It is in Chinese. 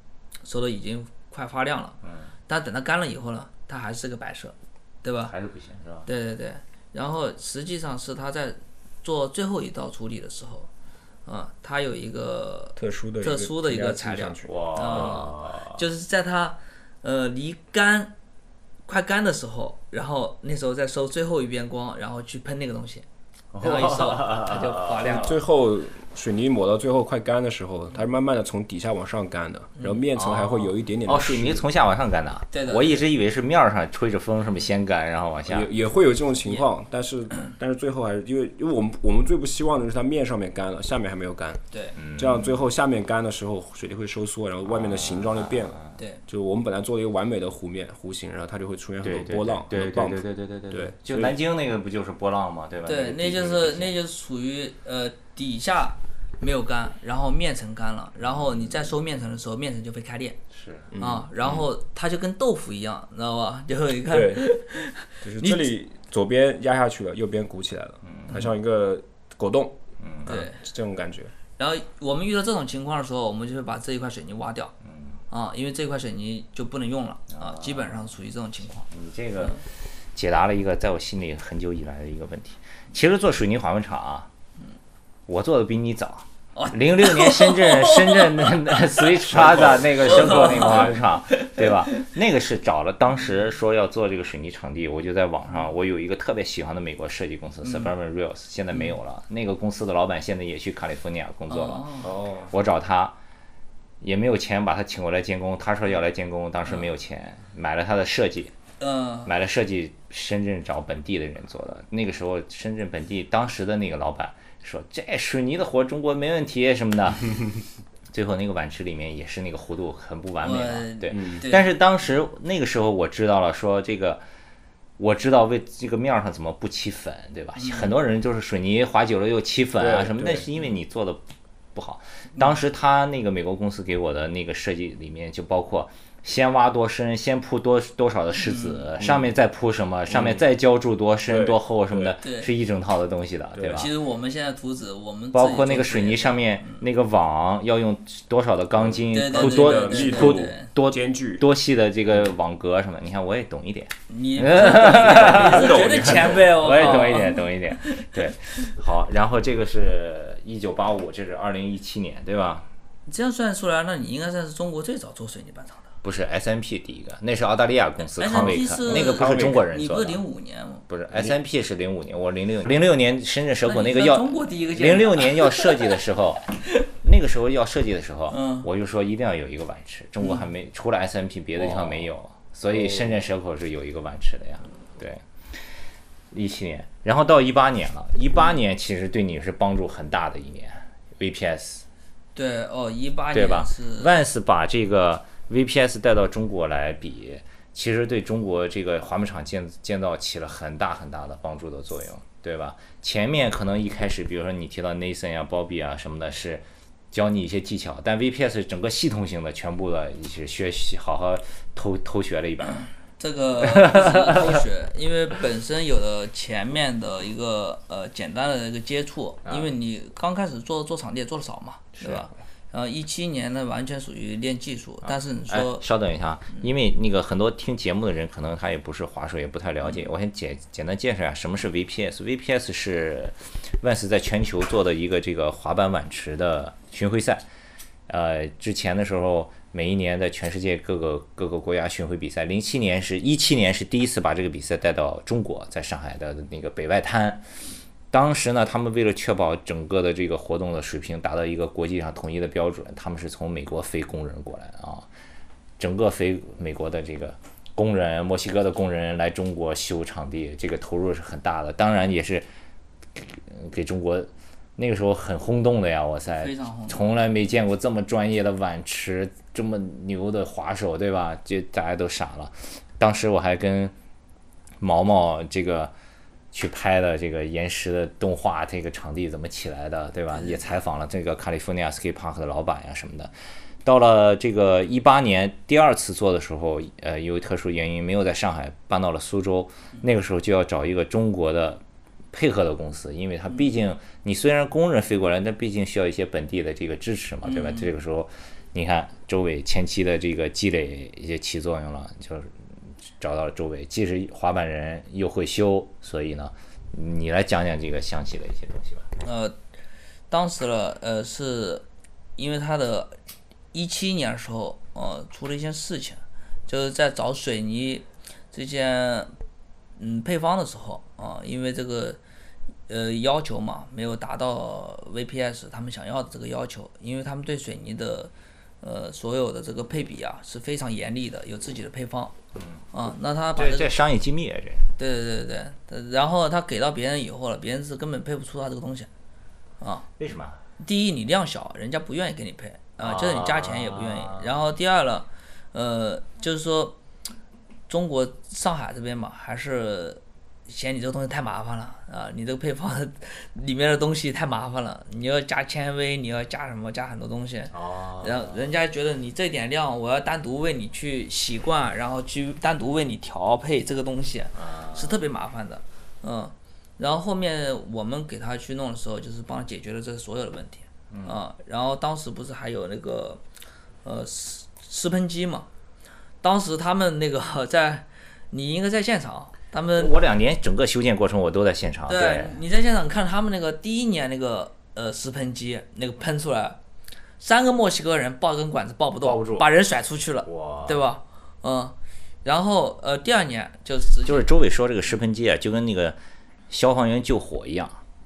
收的已经快发亮了，但等它干了以后呢，它还是个白色，对吧？还是不行是吧？对对对，然后实际上是他在做最后一道处理的时候，啊、他有一个特殊的特殊的一个个材料添加剂上去哇，就是在它呃离干快干的时候，然后那时候再收最后一遍光，然后去喷那个东西，然后一收它就发亮了。最后水泥抹到最后快干的时候，它是慢慢的从底下往上干的，然后面层还会有一点点的哦，水泥从下往上干的，啊对的我一直以为是面儿上吹着风上面先干，然后往下也。也会有这种情况，但是 但是最后还是因为因为我们我们最不希望的是它面上面干了，下面还没有干，对这样最后下面干的时候水力会收缩，然后外面的形状就变了。对，就我们本来做了一个完美的弧面弧形，然后它就会出现很对多对波浪，对很对多对 bump。对对对对对就所以南京那个不就是波浪吗？对吧？对，那就地是那就是属于呃底下没有干，然后面层干了，然后你再收面层的时候，面层就会开裂是啊，然后它就跟豆腐一样，你知道吧？就是你看，对，就是这里左边压下去了，右边鼓起来了，它像一个果冻，对是这种感觉。然后我们遇到这种情况的时候，我们就会把这一块水泥挖掉，嗯啊，因为这块水泥就不能用了啊，基本上属于这种情况。你这个解答了一个在我心里很久以来的一个问题。其实做水泥滑门厂啊，我做的比你早。零六年深圳深圳的那 Switch Plaza 那个生活那个滑门厂，对吧？那个是找了当时说要做这个水泥场地，我就在网上，我有一个特别喜欢的美国设计公司 Suburban Reals，现在没有了。那个公司的老板现在也去 California 工作啊了。哦，我找他，也没有钱把他请过来监工，他说要来监工，当时没有钱，买了他的设计，嗯，买了设计，深圳找本地的人做的。那个时候，深圳本地当时的那个老板说：“这水泥的活，中国没问题什么 的。”最后那个碗池里面也是那个弧度很不完美了我，对。嗯对但是当时那个时候我知道了，说这个我知道为这个面儿上怎么不起粉，对吧？很多人就是水泥滑久了又起粉啊对什么，对那是因为你做的不好。当时他那个美国公司给我的那个设计里面就包括。先挖多深，先铺多多少的石嗯子，嗯上面再铺什么，上面再浇筑多深、对多厚什么的对，对是一整套的东西的，对吧其？实我们现在图纸，我们包自己括那做个出水来泥的嗯上面那个网要用多少的钢筋对，对铺对多对对铺对多间距多细的这个网格什么，你看我也懂一点，你 你是绝对前辈哦，我也懂一点，懂一点。对，好，然后这个是一九八五，这是二零一七年，对吧？你这样算出来，那你应该算是中国最早做水泥板厂的。不是 S M P 第一个，那是澳大利亚公司 S&P 康威是克，那个不是中国人你不做是的零。五年吗？不是 S M P 是零五年，我零六零六年深圳蛇那谷你那个算要中国第一个建零六的年要设计的时 候，那个时候要设计的时候，嗯我就说一定要有一个碗池，中国还没、除了 S M P 别的地方没有，所以深圳蛇口是有一个碗池的呀。对，一七年，然后到一八年了，一八年其实对你是帮助很大的一年，VPS 对哦，一八对年吧是？Vans 把这个 VPS 带到中国来比，其实对中国这个滑幕场建建造起了很大很大的帮助的作用，对吧？前面可能一开始，比如说你提到 Nathan 啊、Bobby 啊什么的，是教你一些技巧，但 VPS 整个系统性的全部的是学习，好好偷偷学了一把。这个不是偷学，因为本身有了前面的一个呃简单的一个接触，因为你刚开始做做场地也做的少嘛，对吧？然后一七年呢，完全属于练技术，但是你哎说，稍等一下啊，因为那个很多听节目的人可能他也不是滑手，也不太了解。我先简简单介绍一下什么是 VPS。VPS 是 Vans 在全球做的一个这个滑板碗池的巡回赛。呃，之前的时候，每一年在全世界各个各个国家巡回比赛。零七年是一七年是第一次把这个比赛带到中国，在上海的那个北外滩。当时呢，他们为了确保整个的这个活动的水平达到一个国际上统一的标准，他们是从美国飞工人过来的啊。整个飞美国的这个工人，墨西哥的工人来中国修场地，这个投入是很大的，当然也是呃给中国那个时候很轰动的呀！哇塞非常轰，动从来没见过这么专业的碗池，这么牛的滑手，对吧？就大家都傻了。当时我还跟毛毛这个去拍的这个岩石的动画，这个场地怎么起来的，对吧？也采访了这个 California Skate Park 的老板呀什么的。到了这个一八年第二次做的时候，呃，由于特殊原因没有在上海，搬到了苏州。那个时候就要找一个中国的配合的公司，因为它毕竟你虽然工人飞过来，但毕竟需要一些本地的这个支持嘛，对吧？这个时候，你看周伟前期的这个积累也起作用了，就是找到了周伟，既是滑板人又会修，所以呢，你来讲讲这个详细的一些东西吧。呃，当时呢，呃，是因为他的一七年的时候，呃，出了一件事情，就是在找水泥这件嗯配方的时候啊、因为这个呃要求嘛，没有达到 VPS 他们想要的这个要求，因为他们对水泥的呃所有的这个配比啊是非常严厉的，有自己的配方。啊、那他把这这个这商业机密啊，这对对对对对，然后他给到别人以后了，别人是根本配不出他这个东西。为什么？第一，你量小，人家不愿意给你配啊，就是你加钱也不愿意啊。然后第二了，呃，就是说中国上海这边嘛，还是嫌你这个东西太麻烦了啊，你这个配方 里面的东西太麻烦了，你要加纤维，你要加什么，加很多东西。哦，然后人家觉得你这点量，我要单独为你去习惯，然后去单独为你调配这个东西，是特别麻烦的，嗯。然后后面我们给他去弄的时候，就是帮他解决了这所有的问题，啊、然后当时不是还有那个，呃，湿湿喷机嘛，当时他们那个 在，你应该在现场，他们我两年整个修建过程我都在现场，对，你在现场看他们那个第一年那个呃湿喷机那个喷出来，三个墨西哥人抱根管子抱不动，抱不住把人甩出去了，哇对吧？嗯，然后呃第二年就是就是周伟说这个湿喷机啊，就跟那个消防员救火一样，